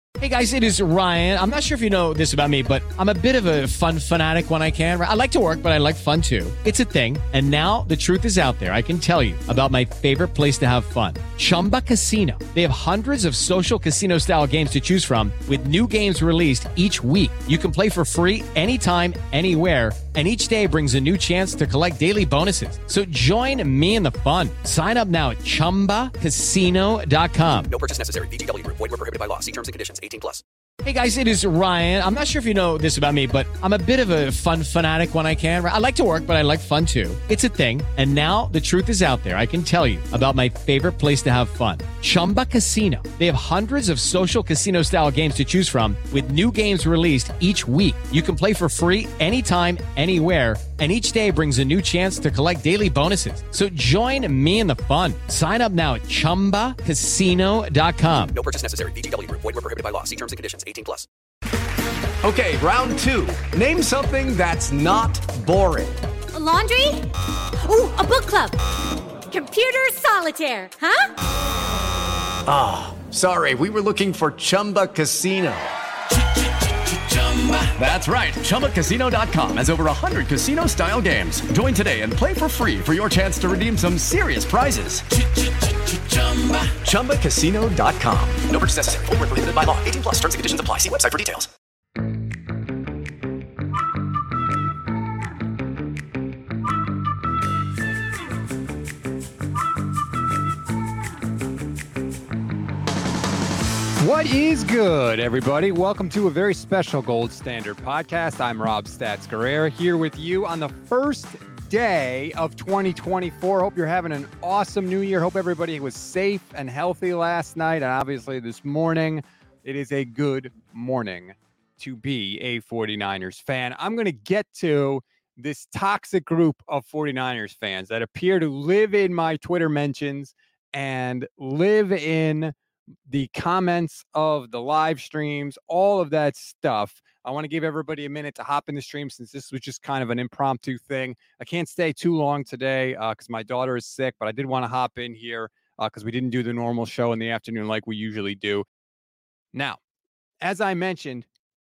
Hey guys, it is Ryan. I'm not sure if you know this about me, but I'm a bit of a fun fanatic when I can. I like to work, but I like fun too. It's a thing. And now the truth is out there. I can tell you about my favorite place to have fun. Chumba Casino. They have hundreds of social casino style games to choose from with new games released each week. You can play for free anytime, anywhere and each day brings a new chance to collect daily bonuses. So join me in the fun. Sign up now at ChumbaCasino.com. No purchase necessary. Group. Void were prohibited by law. See terms and conditions. 18 plus. Hey guys, it is Ryan. I'm not sure if you know this about me, but I'm a bit of a fun fanatic when I can. I like to work, but I like fun too. It's a thing. And now the truth is out there. I can tell you about my favorite place to have fun. Chumba Casino. They have hundreds of social casino style games to choose from with new games released each week. You can play for free anytime, anywhere and each day brings a new chance to collect daily bonuses. So join me in the fun. Sign up now at ChumbaCasino.com. No purchase necessary. VGW Group. Void were prohibited by law. See terms and conditions. 18 plus. Okay, round two. Name something that's not boring. A laundry? Ooh, a book club. Computer solitaire, huh? Ah, oh, sorry. We were looking for Chumba Casino. That's right. ChumbaCasino.com has over 100 casino style games. Join today and play for free for your chance to redeem some serious prizes. ChumbaCasino.com. No purchase necessary. Full prohibited by law. 18 plus terms and conditions apply. See website for details. What is good, everybody? Welcome to a very special Gold Standard podcast. I'm Rob Stats Guerrera here with you on the first day of 2024. Hope you're having an awesome new year. Hope everybody was safe and healthy last night and obviously this morning. It is a good morning to be a 49ers fan. I'm going to get to this toxic group of 49ers fans that appear to live in my Twitter mentions and live in the comments of the live streams, all of that stuff. I want to give everybody a minute to hop in the stream since this was just kind of an impromptu thing. I can't stay too long today because uh, my daughter is sick, but I did want to hop in here because uh, we didn't do the normal show in the afternoon like we usually do. Now, as I mentioned,